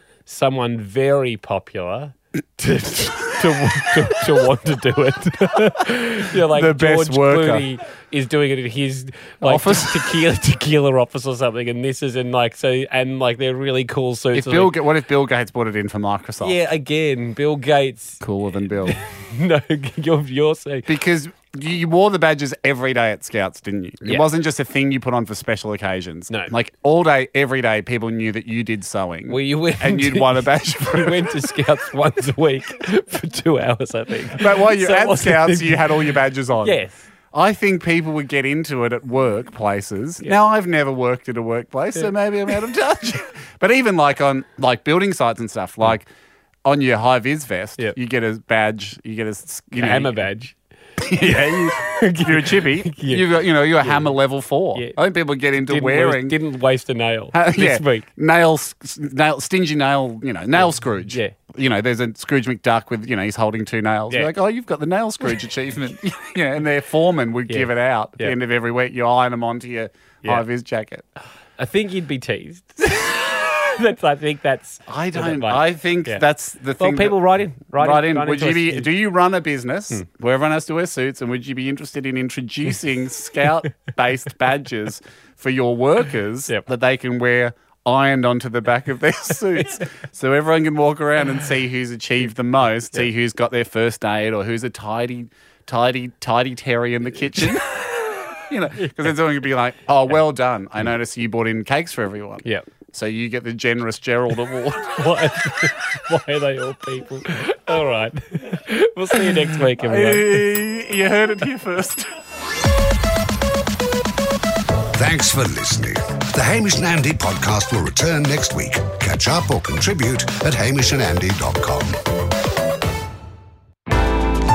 someone very popular to to, to, to want to do it. You're like The best George worker. Clooney is doing it in his like Office. te- tequila tequila office or something, and this is in like so and like they're really cool If suits. Bill, Ga- what if Bill Gates brought it in for Microsoft? yeah, again, Bill Gates. Cooler than Bill. No, you're, you're saying Because you, you wore the badges every day at Scouts, didn't you? Yeah. It wasn't just a thing you put on for special occasions. No. Like all day, every day, people knew that you did sewing. Well, you went and you'd to- won a badge for We it. went to Scouts once a week for two hours, I think. But while you're So it at wasn't- Scouts, you had all your badges on. Yes. I think people would get into it at workplaces. Now I've never worked at a workplace, so maybe I'm out of touch. but even like on like building sites and stuff, like on your high vis vest, Yep. you get a badge, you get a s- you know, hammer badge. yeah, you, you're a chippy. Yeah. You've got you know you're a hammer level four. Yeah. I think people get into Didn't wearing waste, didn't waste a nail uh, this yeah. week. Nail, s- s- nail, stingy nail, you know, nail Scrooge. Yeah. You know, there's a Scrooge McDuck with, you know, he's holding two nails. You're Yeah. like, oh, you've got the nail Scrooge achievement. you know, and their foreman would Yeah. give it out at the Yeah. end of every week. You iron them onto your Yeah. high vis jacket. I think you'd be teased. that's, I think that's. I that don't, might- I think yeah. that's the Well, thing. people that- write in. Write, Right in. in. write Would to you us. be? Do you run a business Hmm. where everyone has to wear suits, and would you be interested in introducing scout-based badges for your workers Yep. that they can wear ironed onto the back of their suits, so everyone can walk around and see who's achieved the most, see who's got their first aid, or who's a tidy, tidy, tidy Terry in the kitchen. You know, because then someone could be like, "Oh, well done! I noticed you brought in cakes for everyone." Hmm. Yep. So you get the generous Gerald Award. Why, why are they all people? All right. We'll see you next week, everyone. you heard it here first. Thanks for listening. The Hamish and Andy podcast will return next week. Catch up or contribute at hamishandandy.com.